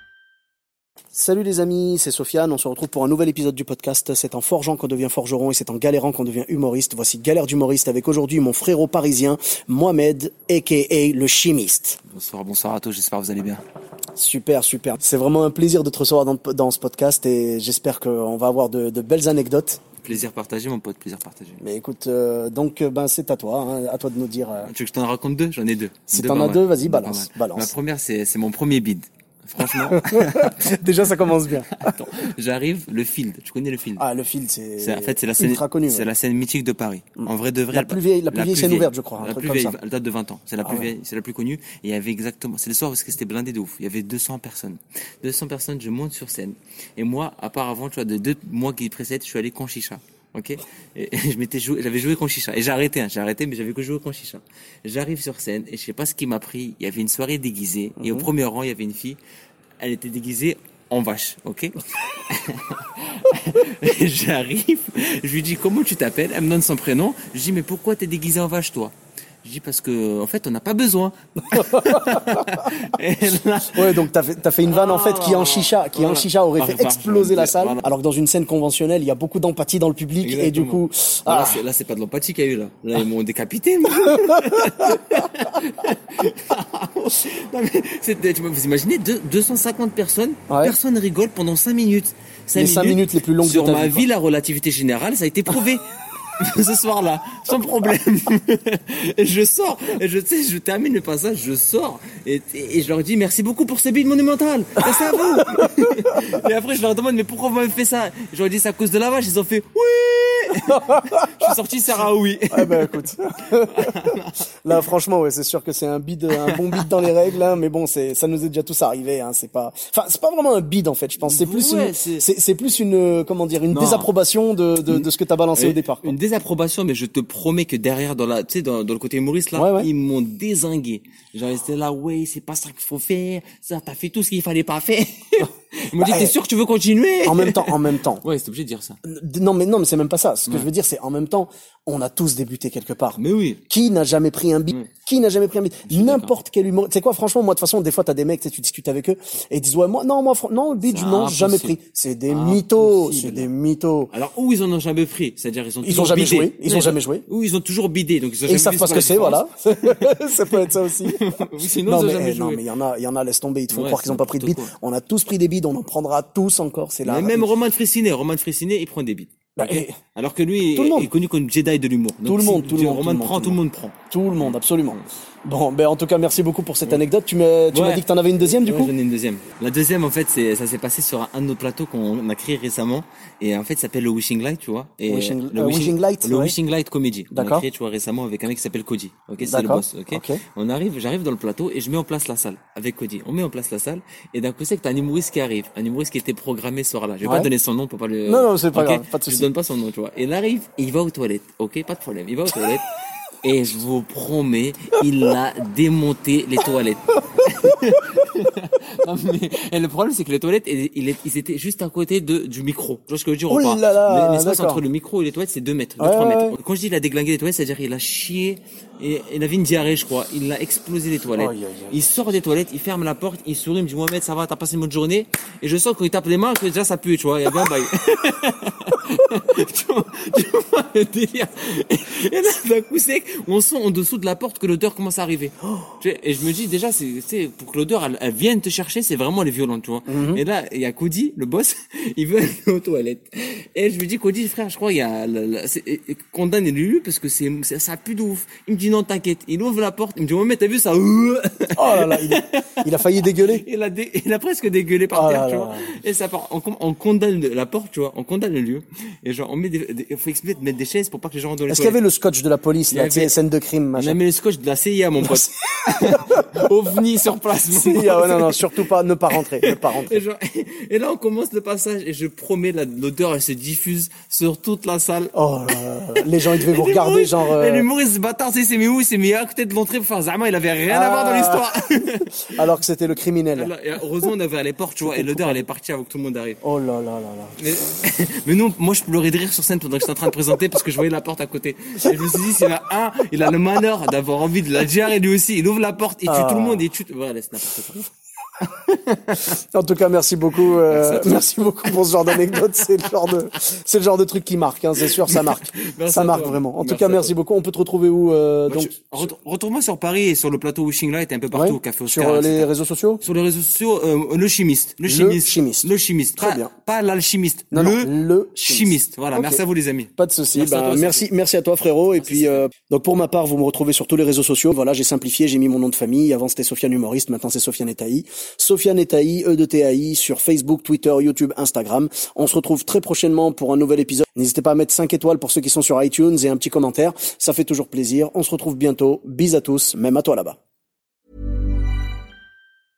Salut les amis, c'est Sofiane. On se retrouve pour un nouvel épisode du podcast. C'est en forgeant qu'on devient forgeron et c'est en galérant qu'on devient humoriste. Voici Galère d'humoriste avec aujourd'hui mon frérot parisien, Mohamed, aka le chimiste. Bonsoir, bonsoir à tous, j'espère que vous allez bien. Super, super. C'est vraiment un plaisir de te recevoir dans, dans ce podcast et j'espère qu'on va avoir de, de belles anecdotes. Plaisir partagé, mon pote, plaisir partagé. Mais écoute, euh, donc euh, ben c'est à toi, hein, à toi de nous dire. euh, Tu veux que je t'en raconte deux? J'en ai deux. Si t'en as deux, vas-y, balance, balance. Ma première, c'est c'est mon premier bid. Franchement, Déjà, ça commence bien. attends, j'arrive, le field. Tu connais le field? Ah, le fil, c'est En fait, c'est la scène, connu. c'est ouais. la scène mythique de Paris. En vrai de vrai. La elle- plus vieille- la plus vieille scène ouverte, je crois, La plus vieille, elle date de 20 ans. C'est la Ah plus ouais. vieille, c'est la plus connue. Et il y avait exactement, c'est le soir parce que c'était blindé de ouf. Il y avait 200 personnes. 200 personnes, je monte sur scène. Et moi, auparavant, tu vois, de deux mois qui précèdent, je suis allé con chicha. Ok? Et, et je m'étais joué, j'avais joué con chicha. Et j'ai arrêté, hein, j'ai arrêté, mais j'avais que joué con chicha. J'arrive sur scène et je sais pas ce qui m'a pris. Il y avait une soirée déguisée. Et Mhm. au premier rang, il y avait une fille. Elle était déguisée en vache, ok? J'arrive, je lui dis comment tu t'appelles? Elle me donne son prénom. Je dis mais pourquoi t'es déguisé en vache toi? Je dis parce que en fait on n'a pas besoin. Là, Ouais, donc t'as fait, fait une vanne en fait qui en chicha, qui en chicha aurait fait exploser la salle, voilà. alors que dans une scène conventionnelle, il y a beaucoup d'empathie dans le public et du coup, Là, ah, c'est- là, c'est pas de l'empathie qu'il y a eu là. Là ils m'ont décapité. c'était- tu vois, vous imaginez deux- 250 personnes, Ouais. personne rigole pendant 5 minutes. Cinq Les cinq minutes les plus longues de Sur ta ma vie, vie, la relativité générale, ça a été prouvé. ce soir-là, sans problème. je sors, et je je termine le passage, je sors, et, et je leur dis merci beaucoup pour ce bid monumental. Merci à vous. et après, je leur demande mais pourquoi vous m'avez fait ça? Je leur dis c'est à cause de la vache. Ils ont fait oui. je suis sorti Sarah oui. ah bah écoute, là franchement ouais, c'est sûr que c'est un bid, un bon bid dans les règles, hein, mais bon, c'est, ça nous est déjà tous arrivé, hein, c'est pas, enfin c'est pas vraiment un bid en fait, je pense, c'est plus, Ouais, une, c'est- plus une, comment dire, une Non. désapprobation de, de, de ce que t'as balancé au départ. quoi. Une désapprobation, mais je te promets que derrière, dans la, tu sais, dans, dans le côté humoriste là, Ouais, ouais. ils m'ont désingué. Genre ils étaient là, ouais, c'est pas ça qu'il faut faire. Ça, t'as fait tout ce qu'il fallait pas faire. ils m'ont dit, Bah, t'es eh, sûr que tu veux continuer? En même temps, en même temps. Ouais, c'est obligé de dire ça. Non mais non mais c'est même pas ça. Ce que je veux dire c'est en même temps on a tous débuté quelque part. Mais oui. Qui n'a jamais pris un beat Qui n'a jamais pris un beat N'importe quel humour. Tu sais quoi, franchement, moi de toute façon, des fois t'as des mecs, tu discutes avec eux et ils disent ouais moi non moi non le beat non j'ai jamais pris. C'est des mythos, c'est des mythos. Alors, ou ils en ont jamais pris, c'est-à-dire ils ont Ils ont jamais bidé. joué, ils Non, ont jamais joué. Ou ils ont toujours bidé, donc ils ont Et savent pas ce que c'est, voilà. ça peut être ça aussi. Sinon, non mais, eh, mais il y en a, il y en a, laisse tomber. Ils te font croire qu'ils ont pas pris de beat. On a tous pris des beats, on en prendra tous encore. C'est là. Mais même Roman Fressinet, Roman Fressinet, il prend des bits. Bah, et- Alors que lui Tout le est, monde. est connu comme Jedi de l'humour. Tout le monde, tout le monde, Roman tout le monde, prend, tout le monde prend. Tout le monde, absolument. Bon, ben en tout cas, merci beaucoup pour cette anecdote. Tu m'as, tu m'as dit que t'en avais une deuxième du Ouais, coup. J'en ai une deuxième. La deuxième, en fait, c'est ça s'est passé sur un, de nos plateaux qu'on a créé récemment. Et en fait, ça s'appelle le Wishing Light, tu vois. Et Wishing- le euh, Wishing Light, Le ouais. Wishing Light Comedy. On a D'accord. créé, tu vois, récemment avec un mec qui s'appelle Cody. Ok, c'est le D'accord. boss. Ok. Ok. On arrive, j'arrive dans le plateau et je mets en place la salle avec Cody. On met en place la salle et d'un coup, c'est que t'as un humoriste qui arrive, un humoriste qui était programmé ce soir-là. Je vais pas donner son nom pour pas le. Non, non, c'est pas grave, pas de Je donne pas son nom, tu vois. Et il arrive, il va aux toilettes. Ok, pas de problème. Il va aux toilettes. Et je vous promets, il a démonté les toilettes. Non, mais, et le problème, c'est que les toilettes, ils étaient juste à côté de, du micro. Tu vois ce que je veux dire Oh ou pas? L'espace entre le micro et les toilettes, c'est 2 mètres, 2, Ouais, 3 ouais, mètres. ouais. Quand je dis il a déglingué les toilettes, c'est-à-dire il a chié, et il avait une diarrhée, je crois. Il a explosé les toilettes. Il sort des toilettes, il ferme la porte, il sourit, il me dit Mohamed, ça va, t'as passé une bonne journée? Et je sens quand il tape les mains que déjà ça pue, tu vois. Il y a bien bail. tu vois, tu vois le délire. Et là, d'un coup sec, on sent en dessous de la porte que l'odeur commence à arriver. Tu Et je me dis déjà, c'est, pour que l'odeur elle, elle vienne te chercher, c'est vraiment les violents, tu vois. Mhm. Et là, il y a Cody, le boss, il veut aller aux toilettes. Et je lui dis, Cody, frère, je crois, il y a, la, la, c'est- et- condamne Lulu parce que c'est, ça pue de ouf. Il me dit, non, t'inquiète. Il ouvre la porte. Il me dit, ouais, mais t'as vu ça? Oh là là, il, il a failli dégueuler. Il a, dé- il a presque dégueulé par Oh terre, là tu là. vois. Et ça part, on, on condamne la porte, tu vois. On condamne le lieu. Et genre, on met des, des- il faut expliquer de mettre des chaises pour pas que les gens rentrent dans les Est-ce qu'il y avait le scotch de la police, là, avait- scène de crime, On machin a mis le scotch de la CIA, mon pote. OVNI sur place. mon ah ouais, non, non, surtout pas, ne pas rentrer, ne pas Et, rentrer. genre- et là, on commence le passage et je promets, l'odeur, elle se diffuse sur toute la salle. Oh là les gens, ils devaient vous regarder, genre, Et euh, l'humoriste, ce bâtard, s'est mis où Il s'est mis à côté de l'entrée pour faire Zama, il avait rien à voir dans Ah. l'histoire. alors que c'était le criminel. Alors, heureusement, on avait les portes, tu vois, et l'odeur, elle est partie avant que tout le monde arrive. Oh là là là là. Mais, mais non, moi je pleurais de rire sur scène pendant que j'étais en train de présenter parce que je voyais la porte à côté. Et je me suis dit, s'il y en a un, il a le malheur d'avoir envie de la gérer lui aussi. Il ouvre la porte, il tue Ah. tout le monde, il tue. Voilà, c'est n'importe quoi. En tout cas, merci beaucoup, euh, merci beaucoup pour ce genre d'anecdote. C'est le genre de, c'est le genre de truc qui marque, hein, c'est sûr, ça marque. Merci ça marque toi. vraiment. En tout cas, merci toi. beaucoup. On peut te retrouver où, euh, donc, tu- Retourne-moi sur Paris et sur le plateau Wishing Light et un peu partout ouais, au Café sur Oscar. euh, etc. les réseaux sociaux? Sur les réseaux sociaux, euh, le chimiste. Le chimiste. chimiste. Le chimiste. Très Pas, bien. pas l'alchimiste. Le, le chimiste. chimiste. Voilà, merci à vous les amis. Pas de souci. Merci Bah, toi, merci, merci à toi, frérot. Et puis, euh, donc pour ma part, vous me retrouvez sur tous les réseaux sociaux. Voilà, j'ai simplifié, j'ai mis mon nom de famille. Avant c'était Sofiane Humoriste, maintenant c'est Sofiane Etaï. Sofiane Etaï, E de TAI, sur Facebook, Twitter, YouTube, Instagram. On se retrouve très prochainement pour un nouvel épisode. N'hésitez pas à mettre 5 étoiles pour ceux qui sont sur iTunes et un petit commentaire. Ça fait toujours plaisir. On se retrouve bientôt. Bis à tous, même à toi là-bas.